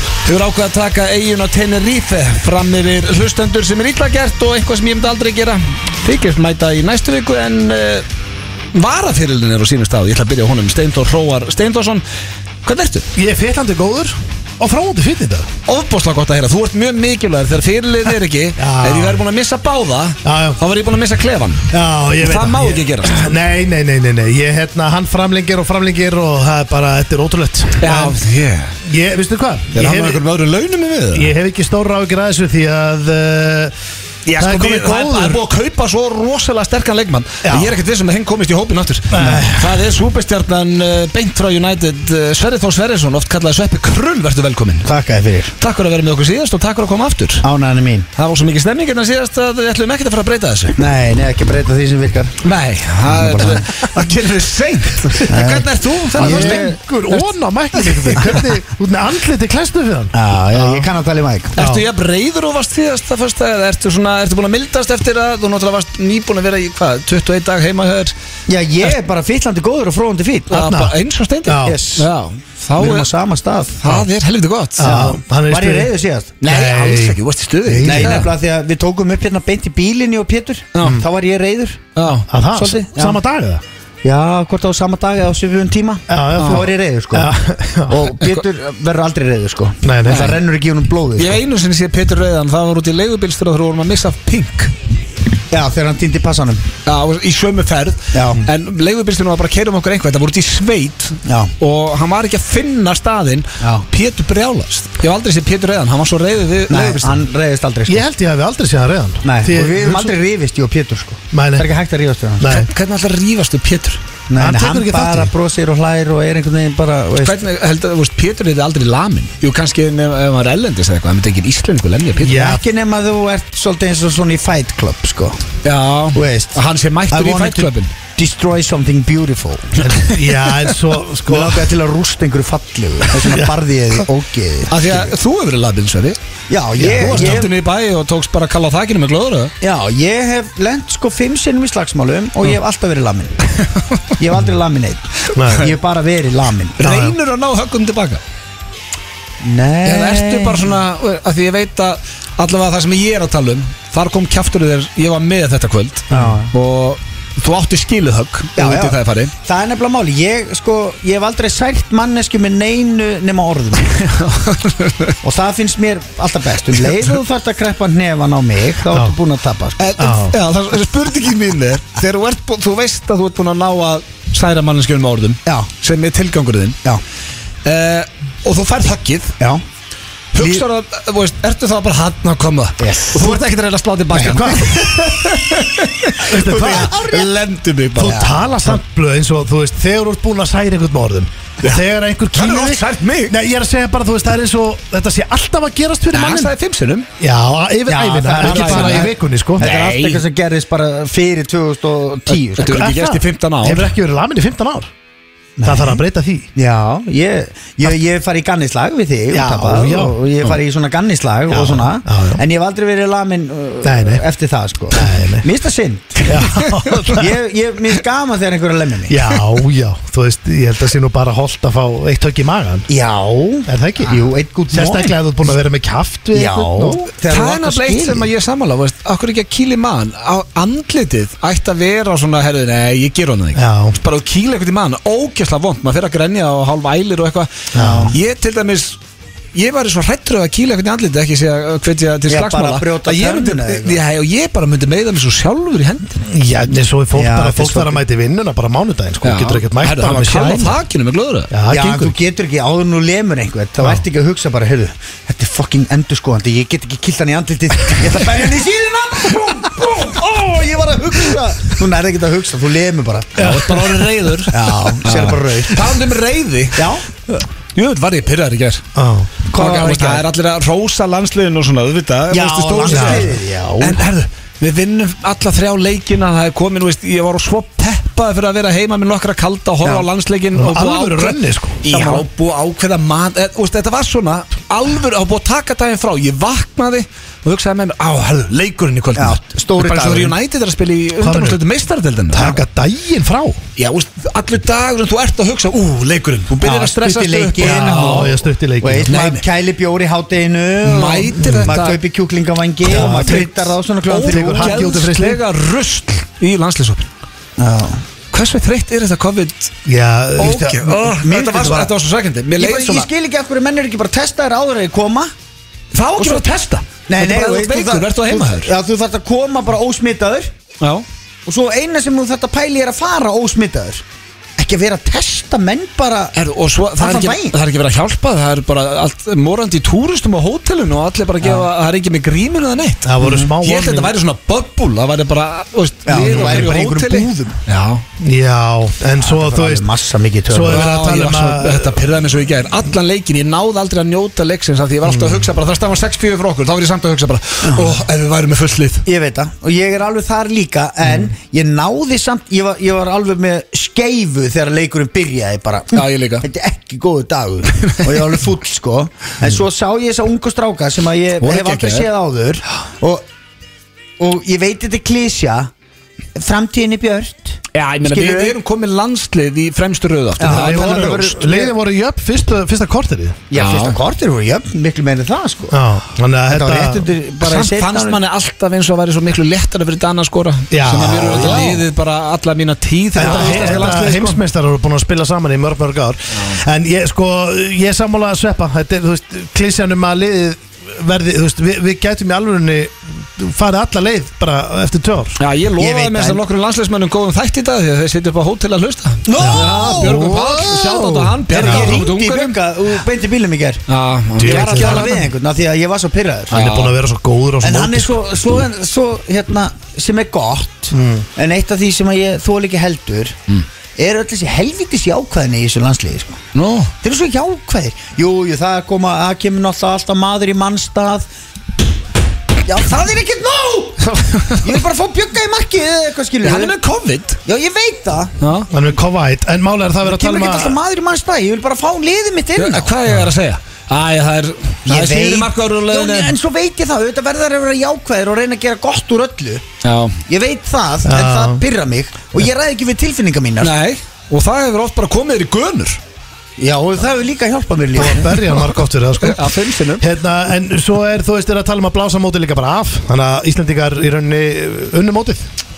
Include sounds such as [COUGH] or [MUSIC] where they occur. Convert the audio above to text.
Þau eru ákveð að taka eigin á Tenerife Fram yfir hlustendur sem er illa gert Og eitthvað sem ég myndi aldrei gera Þykist mæta í næstu viku en uh, Varafyrirlin er á sínum stað Ég ætla að byrja á honum Steindór Hróar Steindórsson Hvernig ertu? Ég er fyllandi góður og fráandi fyrir þetta ofbúslega gott að heyra, þú ert mjög mikilvægur þegar fyrirlið er ekki, Já. ef ég væri búin að missa báða Já, já. þá var ég búin að missa klefan Já, ég veit Það má Ég- ekki gerast. Nei, nei, nei, nei, nei Ég, hérna, hann framlengir og framlengir og það er bara, þetta er ótrúlegt En yeah. Ég, veistu hvað? er Ég hann með hef, einhverjum öðrum launum við það? ég hef ekki stóra ágjur að þessu því að uh, Já, Það sko, er komið við- það er- það er góður. búið að kaupa svo rosalega sterkan leikmann Já. að ég er ekkert þessum að henn komist í hópin áttur Nei. það er súbestjarnan beint frá United uh, Sverri Þór Sverrisson, oft kallaði Sveppi Krull verður velkominn Takk að þið fyrir Takk fyrir að vera með okkur síðast og takk fyrir að koma aftur Ánæðan er mín Það var svo mikið stemming hérna síðast að við ætlum ekkert að fara að breyta þessu Nei, nei, ekki breyta því sem virkar Nei, það, bara er- það gerir við seint En Hvernig er þú? Þannig að Ég- þú Lengur óna mækni Hvernig, út með andliti klæstu fyrir hann Já, já, ég kann að tala í mæk Ertu ég breyður og varst þvíðast það fyrsta eða ertu, svona, ertu búin að mildast eftir að þú náttúrulega varst nýbúin að vera í hvað, 21 dag heima hér Já, ég er bara fyllandi góður og fróðandi fýtt eins og steindi Já. Yes. Já, þá Við erum er, á sama stað það er helviti gott Já, hann er í Var ég stuði. reyður síðast? Nei, Nei. alls ekki, þú varst í stuði Nei, Já. nefnilega því að við tókum upp hérna beint í bílinni og Pétur Já. Þá var ég reyður Já, Að það, Svolítið, já. sama dag eða? Já, hvort á sama dag eða á svifjum tíma Já, já, Þá þú- var ég reyður sko Já, [LAUGHS] já. Og Pétur verður aldrei reyður sko Nei, nei. Það rennur ekki í honum blóðið Ég sko. einu sinni sé Petur Rauðan, það var út í leigubilstur og þú vorum að missa Pink Já, þegar hann týndi passanum Já, í sömu ferð Já. En leigubilsturinn var bara að keira um okkur einhvern Það voru út í sveit Já. Og hann var ekki að finna staðinn Já. Pétur brjálast Ég hef aldrei sé Pétur Rauðan, hann var svo reyðið við Nei, leigubilsturinn hann reyðist aldrei sko Ég held ég hafi aldrei séð hann reyðan Nei, Því, og við höfum aldrei rifist, ég og Pétur sko Nei, nei. Það er ekki hægt að rifast við hann Nei, Hvernig alltaf rífast við Pétur? Nei, Hann hann, tekur hann ekki þátt í bara því. brosir og hlær og er einhvern veginn bara veist, Hvernig heldur þú, veist, Pétur er aldrei lamin Jú, kannski ef ef hann er ellendis eða eitthvað Það myndi engin íslendingu lemja Pétur Já. ekki nema þú ert svolítið eins og svona í Fight Club sko Þú Já. veist, Að hann sé mættur I í wanted to fætklöpin Destroy something beautiful en- já, en [LAUGHS] svo [LAUGHS] sko Mér langaði til að rústa einhverju fallegu Þess vegna barði ég því ógeði Af því að þú hefur verið lamin, Sverri Já, Þú ég, varst ég, aftur niður í bæ og tókst bara að kalla á þakinu með glóður eða? já, ég hef lent sko fimm sinnum í slagsmálum og ég hef alltaf verið [LAUGHS] lamin Ég hef aldrei lamin einn Nei. Ég hef bara verið lamin Já, já. Reynir að ná höggum tilbaka Nei Eða ertu bara svona, að því ég veit að allavega það sem ég er að tala um Þar kom kjaftur þér, ég var með þetta kvöld Já. Og þú átti skiluð högg Já, ef út í já. Það er farið Það er nefnilega máli, ég sko, ég hef aldrei sært mannesku með neinu nema [LAUGHS] orðum og það finnst mér alltaf best um leið og þú þarft að kreppa hnefann á mig þá ertu búin að tapa sko. En, Já. Eh, já, það er spurningin mín er Þegar þú, ert, bú- þú veist að þú ert búin að ná að særa manneskjörnum orðum Já. sem er tilgangurðin Já, uh, og þú færð höggið já, hugstar að, eh, þú veist, ertu þá bara hann að koma Yes. og þú ert ekkert að reyna að slá tilbaka Veistu hvað? lendu mig Þú bara tala samt blöð eins og þú veist Þegar þú ert búin að særa einhvern með orðum Þegar einhver Hann kýlur hefur oft sært mig. Nei, ég er að segja bara, þú veist, það er eins og Þetta sé alltaf að gerast fyrir hann mannin sagði fimm sinnum Já, yfir Já, æfina, það er ekki alveg bara í ævina. vikunni, sko þetta er allt Nei. eitthvað sem gerðist bara fyrir 2010 Þetta sko. er- hefur ekki Er gerst í það? 15 ár. Hefur ekki verið lamin í 15 ár Það þarf að breyta [LAUGHS] því Já, ég, ég, ég fari í gannislag við þig Já, og tapað já. og ég fari í svona gannislag Já, og svona já, já. en ég hef aldrei verið lamin uh, Nei, nei. eftir það sko Nei, nei. Mér finnst það [LAUGHS] synd Ég, ég minnst gaman þegar einhver er að lemja mig Já, já, þú veist, ég held að sé nú bara Holt að fá eitt högg í magan Já, Er það ekki? Jú, eitt gútt Sérstaklega ef þú ert búin að vera með kjaft við Já. einhvern og- Þegar það þú er átt að náttúrulega eitt skilja. sem að ég sammála þú veist, okkur ekki að kýli mann á andlitið ætti að vera svona, herðu, nei, ég ger honum þig Já. bara að kýla eitthvað í mann, ógæsla vond maður fyrir að grenja og hálfa ælir og eitthvað ég til dæmis ég var svo hrættur að kýla eitthvað í andlitið ekki sé að hvetja til Já, bara slagsmála að brjóta Að ég myndi- tennuna eða eitthvað. Já, og ég bara myndi meiða mig svo sjálfur í hendina Já, en svo er fólk Já, bara, þetta er fólk þarf að svolítið. mæti vinnuna bara á mánudaginn, sko, Já. getur ekkert mætt Herðu, bara hann var með kall á shine. þakinu með glöðra Já, það Já, en gengur þú getur ekki áður nú lemur einhvern þá ert ekki að hugsa bara, heyrðu, þetta er fucking endurskoðandi ég get ekki kilt hann í andlitið ég ætla að bæra hann í síðuna Búm, búm, ó, ég var að hugsa þú nærði ekki að hugsa, þú lemur bara Já, þú ert bara orðin reyður Já, sér bara rauð Talandi um reyði Já, Jú, þetta var ég pyrraður í gær Já. Hvað var Það í gær? er allir að rósa landsliðin og svona, þú veit að Já, veistu, stóru- landsliðið, já. En herðu, Við vinnum alla þrjá leikina Það er komin, þú veist, ég var svo peppaði fyrir að vera heima með nokkra kalda og horfa Já. á landsleikin Það og var búið að alvöru ákveða- renni, sko. Já, Sammála. búið að ákveða mat eð, úst, Þetta var svona, alvöru að búið að taka daginn frá Ég vaknaði og hugsaði með mér Á, herðu, leikurinn í kvöldin Já, stóri Bara svo dagurinn. United er að spila í meinarðu? undanúrslitum meistaradeildarinnar. Taka daginn frá Já, úst, allur dagurinn þú ert að hugsa Ú, leikurinn, þú byrjar Já, að stressa stutt í leikinn Já, og- ég stutt í leikinn. Og eitt Nei, nei. maður kæli bjóri hátteginu Mætir þetta- Maður kaupi kjúklingavangi Já, og maður tekur- kryddar þá svona klóðan þrjú hakið út í frysli. Ógæðslega rusl í landslýsopin Hversu þreytt er þetta COVID Já, þú veist, okay. já, oh, mér þetta, var, finnst svo- þetta var svo sækindi Mér Ég, leið bara, ég svona skil ekki af hverju menn er ekki bara að testa þér áður að þér koma Það var ekki Og bara að testa Nei, Þetta nei, er bara og að veist, þú veikur, verður þú heimaður Já, þú þarft að koma bara ósmitaður Já Og svo eina sem þú þarft að pæli er að fara ósmitaður Ekki að vera að testa menn bara Er, og svo, það, er Allan ekki, daginn. það er ekki verið að hjálpa það er bara allt morandi í túristum og hótelun og allir bara að gefa, það er ekki með gríminu eða neitt Það voru smá ég held að þetta væri svona bubble, það væri bara þú veist, Já, lið þú og hverju væri bara í einhverjum hóteli. búðum. já, Já, en svo þú veist massa mikið Svo Já, er verið að tala ég um var svo, að- þetta pyrraði mér svo í gær Allan leikin, ég náði aldrei að njóta leiksins af Því ég var alltaf að hugsa bara, það stafan 6-4 fyrir okkur Þá var ég samt að hugsa bara, ó, ef við værum með fullt lið Ég veit það og ég er alveg þar líka en Mhm. ég náði samt, ég var, ég var alveg með skeifu þegar leikurinn byrjaði bara Já, ég líka. Þetta er ekki góðu dagur og ég var alveg full sko en svo sá ég þessa ungu stráka sem að ég Voru hef aldrei geggjaðir. séð áður og, og ég veit þetta er klísja framtíðin er björt Já, ég meina, við, Skilurðu? við erum komið landslið í fremstu röð aftur Já, Það er ég alveg var- ljóst. ljóst. Leiðin voru jöfn fyrsta, fyrsta korterið Já, Já. fyrsta kortir voru jöfn, miklu meira en það sko Já, þannig að Þetta var rétt þetta undir bara í Samt seinna fannst ári- manni alltaf eins og að væri svo miklu lettar fyrir Dana að skora Já, sem að við erum þetta já. liðið bara alla mína tíð Þetta, þetta íslenska þetta landslið, sko. heimsmeistar eru búin að spila saman í mörg mörg ár En ég sko, ég er sammála að sveppa Þetta er, þú veist, klísjan um að liðið verði, þú veist, við, við gætum í alvörunni farið alla leið bara eftir tvö ár sko. Já, ég Ég veit lofaði með þess það. að nokkur landsleismennum góðum þætt í dag því að þeir sitja upp á hótel að hlusta Nó! Björgum Pál, sjátt á hann Ég Björgum Pál, ringdi í bjögga og beinti bílum í ger Ég var að Björgum tala við einhvern af því að ég var svo pyrraður Hann er búin að vera svo góður á En hann móti, er svo, svo, svo hérna, sem er gott Mm. En eitt af því sem að ég þól ekki heldur Er öll þessi helvitis jákvæðinni í þessu landsliði sko. Nú, [LAUGHS] Þeir eru svo jákvæðir Jú, jú, það er koma, það kemur náttúrulega alltaf maður í mannstað Já, það er ekkert nóg Ég vil bara fá bjögga í markið eða eitthvað skilur hann er með COVID Já, ég veit það Já Hann er kovæt, en málega er það verið að Kemur tala um ekkert alltaf að maður í mannstað Ég vil bara fá liðið mitt inn Já, Hvað ég er að segja? Æ, það er Það Ég er síður veit- markaður úr Já, En leiðinu svo veit ég það, auðvitað verðar að vera jákvæðir og reyna að gera gott úr öllu Já Ég veit það, en Já. það pyrra mig Og ég ræði ekki við tilfinningar mínar Nei Og það hefur oft bara komið þér í gönur Já, og það hefur líka hjálpað mér líka að [LAUGHS] berja marg oft fyrir það sko Að fimm sinnum Hérna, en svo er, þú veist, er að tala um að blása mótið líka bara af Þannig að Íslendingar í rauninni eh, unnu mótið